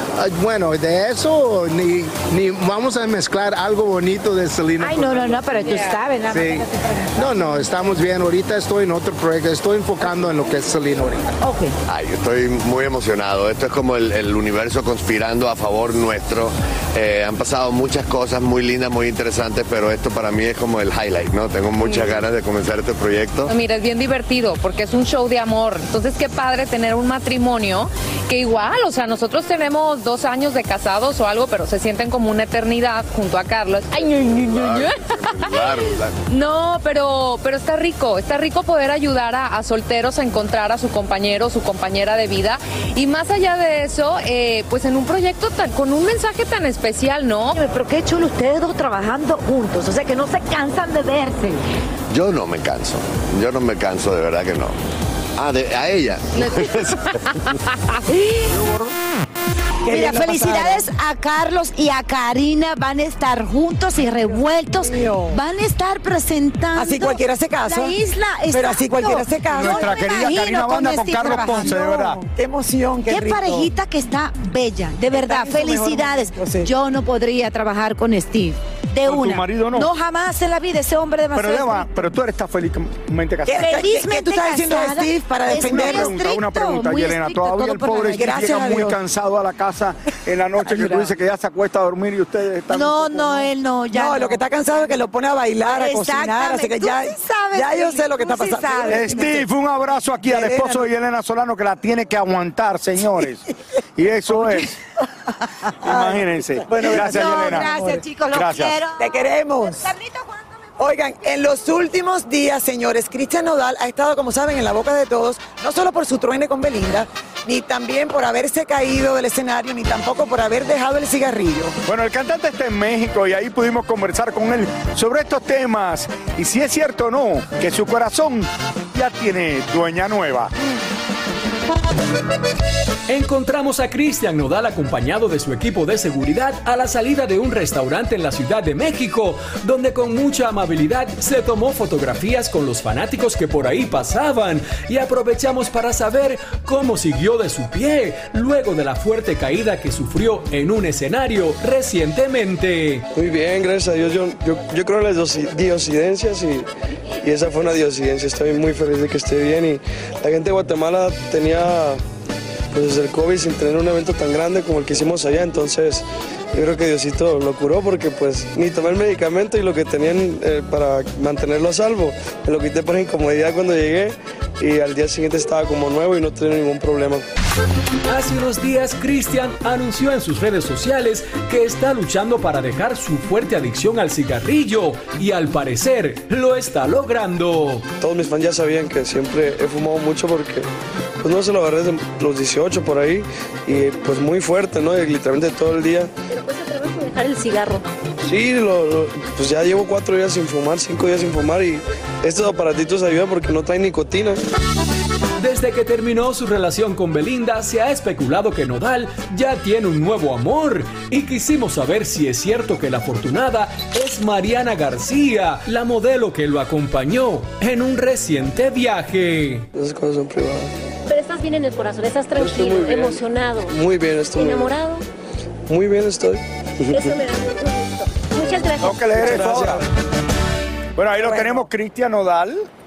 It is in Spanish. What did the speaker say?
Ah, Bueno, de eso ni, ni vamos a mezclar algo bonito de Selena. Ay, no, no, no, pero tú sabes, nada Sí. No, no, estamos bien. Ahorita estoy en otro proyecto. Estoy enfocando en lo que es Selena ahorita. Ok. Ay, yo estoy muy emocionado. Esto es como el, el universo conspirando a favor nuestro. Eh, han pasado muchas cosas muy lindas, muy interesantes, pero esto para mí es como el highlight, ¿no? Tengo muchas ganas de comenzar este proyecto. No, Mira, es bien divertido porque es un show de amor. Entonces, qué padre tener un matrimonio que igual, o sea, nosotros tenemos dos años de casados o algo, pero se sienten como una eternidad junto a Carlos. Ay. Claro, claro. No, pero, pero está rico, está rico poder ayudar a, a solteros a encontrar a su compañero, su compañera de vida. Y más allá de eso, eh, pues en un proyecto tan, con un mensaje tan especial, ¿no? Pero qué chulo ustedes dos trabajando juntos, o sea que no se cansan de verse. Yo no me canso. Yo no me canso, de verdad que no. Ah, de- a ella. Qué Mira, felicidades a Carlos y a Karina. Van a estar juntos y revueltos. Van a estar presentando. Así cualquiera se casa. La isla. Pero así exacto. cualquiera se casa. Yo Nuestra me querida imagino Karina Banda con Steve Carlos trabajando. Ponce, de verdad. Qué emoción, qué, Qué rico. parejita que está bella, de verdad. Felicidades. momento, sí. Yo no podría trabajar con Steve. De ¿Con tu una. marido no? jamás en la vida. Ese hombre Pero, demasiado. Eva, pero tú eres tan felizmente ¿Qué, casada. qué- Felizmente qué tú estás diciendo casada. Steve para Una defenderlo? pregunta, una pregunta, muy Yelena. Todavía todo el pobre. Steve llega a muy cansado a la casa en la noche que tú dices que ya se acuesta a dormir y ustedes están. No, no, él no. Ya no, lo que está cansado es que lo pone a bailar, a cocinar, así que ya, Tú sí sabes, ya yo sé lo que está sí pasando. sabes. Steve, un abrazo aquí al esposo de Yelena Solano que la tiene que aguantar, señores. Y eso es. Imagínense. Bueno, gracias, No, gracias, chicos. Los Gracias. quiero. Te queremos. Carlito, ¿cuándo me- Oigan, en los últimos días, señores, Cristian Nodal ha estado, como saben, en la boca de todos, no solo por su truene con Belinda, ni también por haberse caído del escenario, ni tampoco por haber dejado el cigarrillo. Bueno, el cantante está en México y ahí pudimos conversar con él sobre estos temas y si es cierto o no que su corazón ya tiene dueña nueva. Encontramos a Cristian Nodal acompañado de su equipo de seguridad a la salida de un restaurante en la Ciudad de México, donde con mucha amabilidad se tomó fotografías con los fanáticos que por ahí pasaban y aprovechamos para saber cómo siguió de su pie luego de la fuerte caída que sufrió en un escenario recientemente. Muy bien, gracias a Dios. Yo, yo, yo creo en las dosi- diosidencias y, y esa fue una diosidencia. Estoy muy feliz de que esté bien y la gente de Guatemala tenía pues el COVID sin tener un evento tan grande como el que hicimos allá, entonces yo creo que Diosito lo curó porque pues ni tomé el medicamento y lo que tenían eh, para mantenerlo a salvo, me lo quité por incomodidad cuando llegué y al día siguiente estaba como nuevo y no tenía ningún problema. Hace unos días, Cristian anunció en sus redes sociales que está luchando para dejar su fuerte adicción al cigarrillo y al parecer lo está logrando. Todos mis fans ya sabían que siempre he fumado mucho porque pues no se lo agarré desde los 18 por ahí y pues muy fuerte, ¿no? Y literalmente todo el día. dejar el cigarro. Sí, lo- lo- pues ya llevo cuatro días sin fumar, cinco días sin fumar y estos aparatitos ayudan porque no traen nicotina. Desde que terminó su relación con Belinda, se ha especulado que Nodal ya tiene un nuevo amor y quisimos saber si es cierto que la afortunada es Mariana García, la modelo que lo acompañó en un reciente viaje. Esas cosas son privadas. Pero estás bien en el corazón, estás estoy tranquilo, muy emocionado, Muy bien, estoy enamorado. Muy bien estoy. Eso me da mucho. Tengo que leer eso ahora. Bueno, ahí lo tenemos, Cristian Nodal.